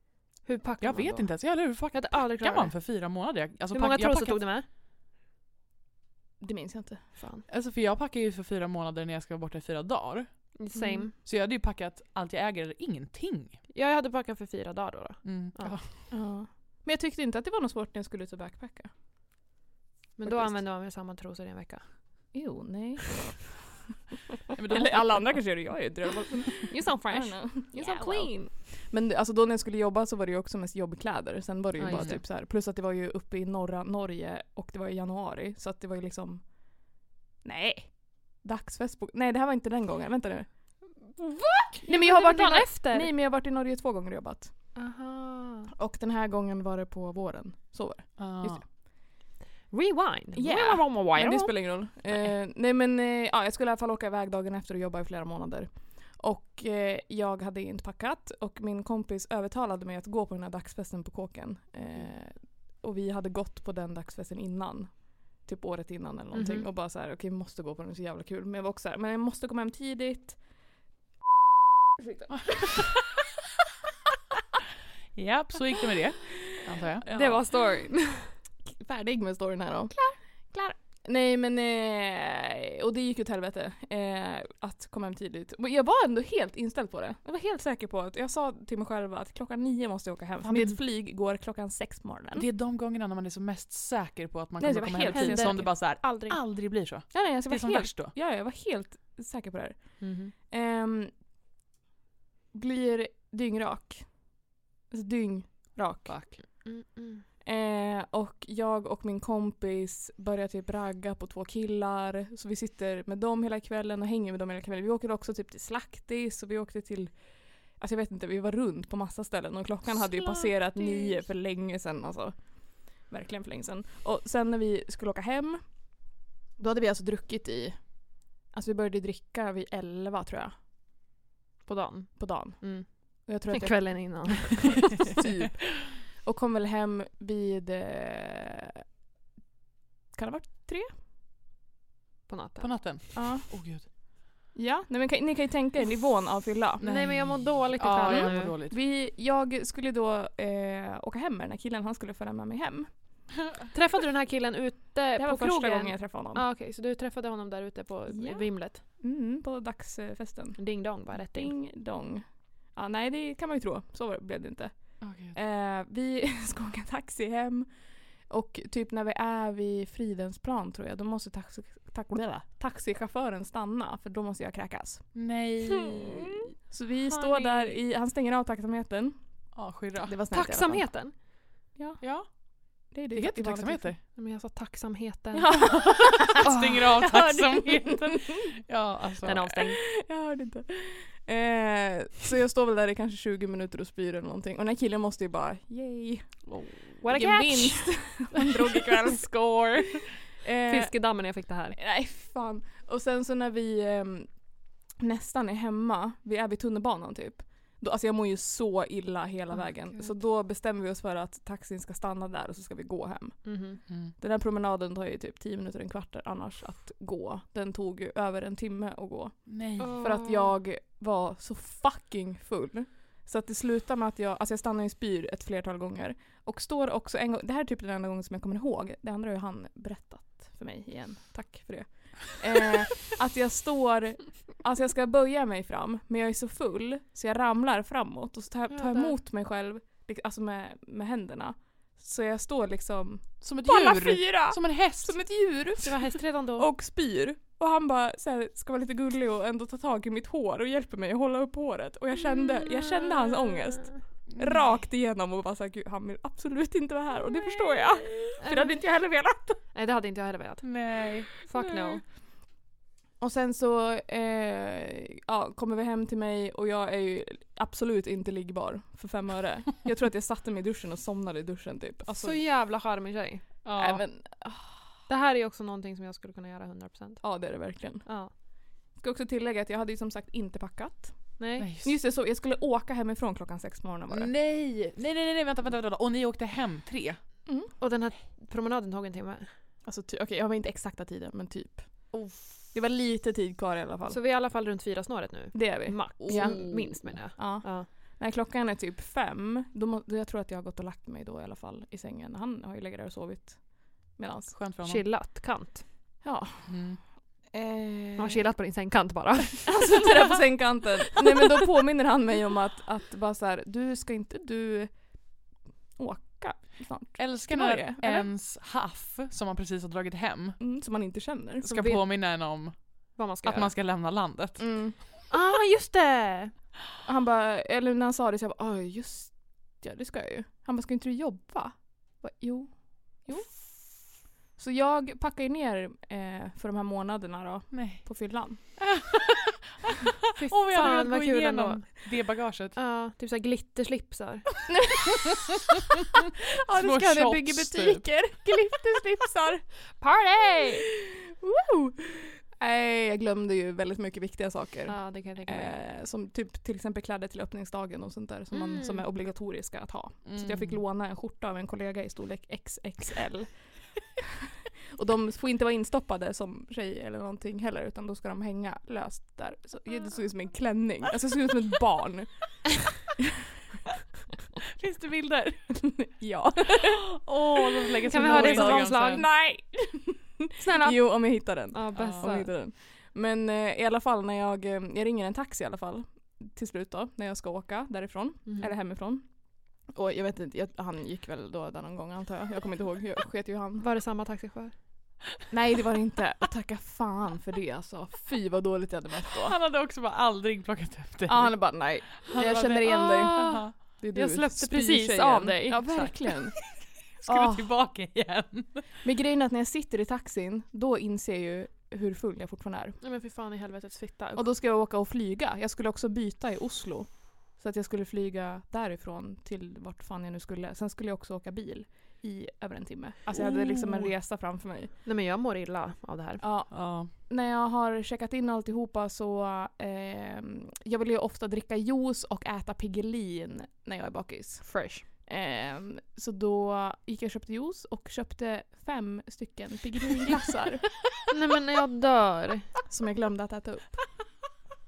Hur packar Jag man vet då? inte ens, jag hur Jag fuck hade aldrig packar man klarat det. för fyra månader? Jag- Alltså, Hur många pack- jag trosor packar- tog du med? Det minns jag inte. Fan. Alltså för jag packar ju för fyra månader när jag ska vara borta i fyra dagar. Same. Mm. Så jag hade ju packat allt jag äger, ingenting. Jag hade packat för fyra dagar då. då. Mm. Ja. Ja. Ja. Men jag tyckte inte att det var något svårt när jag skulle ut och backpacka. Men då Faktiskt. använde man väl samma trosor i en vecka. Jo, nej. Ja, men då- Eller alla andra kanske gör det, jag är drömmen. You sound I fresh. don't know. You're Yeah, so well. clean. Men det- alltså då när jag skulle jobba så var det ju också mest jobbkläder. Sen var det ju Ja, bara just det. typ så här. Plus att det var ju uppe i norra Norge och det var i januari. Så att det var ju liksom... Nej. Dagsfest på... Nej det här var inte den gången, vänta nu. What? Nej men jag har varit i, dagen Nor- efter. nej, men jag har varit i Norge två gånger och jobbat. Aha. Och den här gången var det på våren. Så var det. Just Ja. Rewind. Yeah. Men det Rewind. spelar ingen roll. Nej, eh, nej men eh, ja, jag skulle i alla fall åka iväg dagen efter och jobba i flera månader. Och eh, jag hade inte packat och min kompis övertalade mig att gå på den här dagsfesten på kåken. Eh, och vi hade gått på den dagsfesten innan. Typ året innan eller någonting. Mhm. Och bara så här, okej vi måste gå på den, det är så jävla kul. Men jag var också så här, men jag måste komma hem tidigt. Japp, så gick det med det. Antar jag. Det var storyn. Färdig med storyn här då. Klar. Klar. Nej men, eh, och det gick åt helvete eh, att komma hem tidigt. Men jag var ändå helt inställd på det. Jag var helt säker på att, jag sa till mig själv att klockan nio måste jag åka hem. För Fan, det- mitt flyg går klockan sex på morgonen. Det är de gångerna när man är som mest säker på att man Nej, kommer jag komma var hem helt tid säker. som det bara så här, Aldrig. aldrig blir så. nej, nej, alltså, Det är jag, som var helt, värst då. ja, jag var helt säker på det här. Mhm. Ehm, blir dyngrak. Alltså dyngrak. Fuck. Mm, mm. Eh, och jag och min kompis börjar typ ragga på två killar. Så vi sitter med dem hela kvällen och hänger med dem hela kvällen. Vi åker också typ till Slaktis och vi åkte till Alltså jag vet inte, vi var runt på massa ställen och klockan hade ju passerat Slaktis. nio för länge sedan alltså. Verkligen för länge sedan. Och sen när vi skulle åka hem, då hade vi alltså druckit i, alltså vi började dricka vid elva tror jag, På dagen. på dagen. Mm. Och jag tror att jag Kvällen innan. typ. Och kom väl hem vid... Eh, kan det ha varit tre? På natten. På natten. Ja. Åh gud. ja. Nej, men kan, ni kan ju tänka er nivån av fylla. Nej, men jag mår dåligt i Ja, själen jag mår nu. dåligt. Vi, jag skulle då eh, åka hem med den här killen, han skulle föra med mig hem. Träffade du den här killen Det ute här var Eh, på första krogen? gången jag träffade honom. ah, Okej, så du träffade honom där ute på Ja. vimlet? Mm, på dagsfesten. Ding dong, bara rätt in. Ding dong. Ja, nej, det kan man ju tro. Så var det- blev det inte. Åh, gud. Eh, vi ska åka taxi hem och typ när vi är vid Fridensplan tror jag, då måste taxi, ta, taxichauffören stanna för då måste jag kräkas. Nej. Så vi står där, i, han stänger av tacksamheten. Ja, skirra. Det var snällt i alla fall. Tacksamheten? Ja, Det, är typ det heter tacksamheter. Nej, Men jag sa tacksamheten. Ah. Ja. Stänger av Jag hörde tacksamheten. inte. Ja, alltså. Den är avstängd. Jag hörde inte. Eh, så jag står väl där i kanske 20 minuter och spyr eller någonting och den här killen måste ju bara yay. What a Vilken catch! vinst. Han drog ikväll. Score! Eh, Fiskedammen när jag fick det här. Nej fan. Och sen så när vi ehm, nästan är hemma, vi är vid tunnelbanan typ. Då, alltså jag mår ju så illa hela Åh, vägen. gud. Så då bestämmer vi oss för att taxin ska stanna där och så ska vi gå hem. Mhm. Mm. Den här promenaden tar ju typ 10 minuter, en kvart annars att gå. Den tog ju över en timme att gå. Nej. Mm. För att jag var så fucking full. Så att det slutar med att jag, alltså jag stannar i spyr ett flertal gånger. Och står också en gång, det här är typ den enda gången som jag kommer ihåg. Det andra har ju han berättat för mig igen. Tack för det. Eh, att jag står, alltså jag ska böja mig fram men jag är så full så jag ramlar framåt och så tar jag tar jag Jävlar. emot mig själv, lik- alltså med, med händerna. Så jag står liksom Som ett på alla djur. fyra! Som, Som en häst. ett djur! Det var häst redan då. och spyr. Och han bara så här, ska vara lite gullig och ändå ta tag i mitt hår och hjälper mig att hålla upp håret. Och jag kände, jag kände hans ångest Eh. rakt igenom och bara såhär gud han vill absolut inte vara här och det förstår jag. För det hade inte jag heller velat. Nej det hade inte jag heller velat. Nej. Fuck Nej. no. Och sen så eh, ja, kommer vi hem till mig och jag är ju absolut inte liggbar för fem öre. Jag tror att jag satte mig i duschen och somnade i duschen typ. Alltså, Så jävla charmig tjej. Ja. nej, men, Det här är också någonting som jag skulle kunna göra 100%. ja det är det verkligen. Ja. Ska också tillägga att jag hade ju som sagt inte packat. Nej. Nej. Just det, så jag skulle åka hemifrån klockan sex på morgonen var det. Nej. nej, nej, nej, nej, vänta, vänta, vänta. Och ni åkte hem tre? Och den här promenaden tog en timme. Alltså ty- okej, jag har inte exakta tiden men typ. Det var lite tid kvar i alla fall. Så vi är i alla fall runt fyra snåret nu. det är vi. Max. Ja. Minst menar jag. Ja. Ja. När klockan är typ fem, då må- då jag tror att jag har gått och lagt mig då i alla fall i sängen. Han har ju legat där och sovit. Medans. Skönt för honom. Chillat kant. Ja. Mm. Eh. Han har chillat på din sängkant bara. Alltså det där på sängkanten. Nej men då påminner han mig om att, att bara så här, du ska inte du åka snart? Älskar Till när Norge, eller? ens haff, som man precis har dragit hem, Mm, som man inte känner. ska vet- påminna en om Vad man ska att göra. man ska lämna landet. Mm. Ah just det! Han bara, eller när han sa det så jag bara, "Oj, just ja det ska jag ju. Han bara, ska inte du jobba? Jag bara, jo. jo. Så jag packar ju ner eh, för de här månaderna då, Nej. på fyllan. Fy Om jag hade fan velat vad gå kul ändå. igenom det bagaget. Ja, typ såhär glitterslipsar. Ja Små det ska jag shots, bygga typ. butiker, glitterslipsar, party! Woo! Nej, jag glömde ju väldigt mycket viktiga saker. Ja det kan jag tänka mig. Eh, som typ till exempel kläder till öppningsdagen och sånt där som, man, Mm. som är obligatoriska att ha. Så att jag fick Mm. låna en skjorta av en kollega i storlek XXL. och de får inte vara instoppade som tjej eller någonting heller utan då ska de hänga löst där. Så, det såg ut som en klänning, alltså det såg ut som ett barn. Finns det bilder? ja. liksom Åh, de lägger Kan på vi ha det som Instagram omslag? sen. Nej! Snälla! Jo om jag hittar den. Ja Om jag bästa. hittar den. Men eh, i alla fall när jag, eh, jag ringer en taxi i alla fall till slut då när jag ska åka därifrån. Mhm. Eller hemifrån. Mm. Och jag vet inte, jag, han gick väl då där någon gång antar jag. Jag kommer inte ihåg, jag sket ju i han. Var det samma taxichaufför? Nej det var det inte. Och tacka fan för det alltså. Fy vad dåligt jag hade mött då. Han hade också bara aldrig plockat upp dig. Ja, han är bara nej. Han jag bara, känner igen dig. "Ah, Det är du, jag släppte spyr precis tjejen." av dig. Ja Exakt. verkligen. Ska du Ah. tillbaka igen? Men grejen är att när jag sitter i taxin då inser jag ju hur full jag fortfarande är. Nej men fy fan i helvetets fitta. Och då ska jag åka och flyga. Jag skulle också byta i Oslo. Så att jag skulle flyga därifrån till vart fan jag nu skulle. Sen skulle jag också åka bil i över en timme. Alltså jag hade liksom en Oh. resa framför mig. Nej men jag mår illa av det här. Ja, Ja. när jag har checkat in alltihopa så eh, jag vill ju ofta dricka juice och äta Piggelin när jag är bakis. Fresh. Eh, så då gick jag och köpte juice och köpte fem stycken Piggelinglassar Nej men jag dör. som jag glömde att äta upp.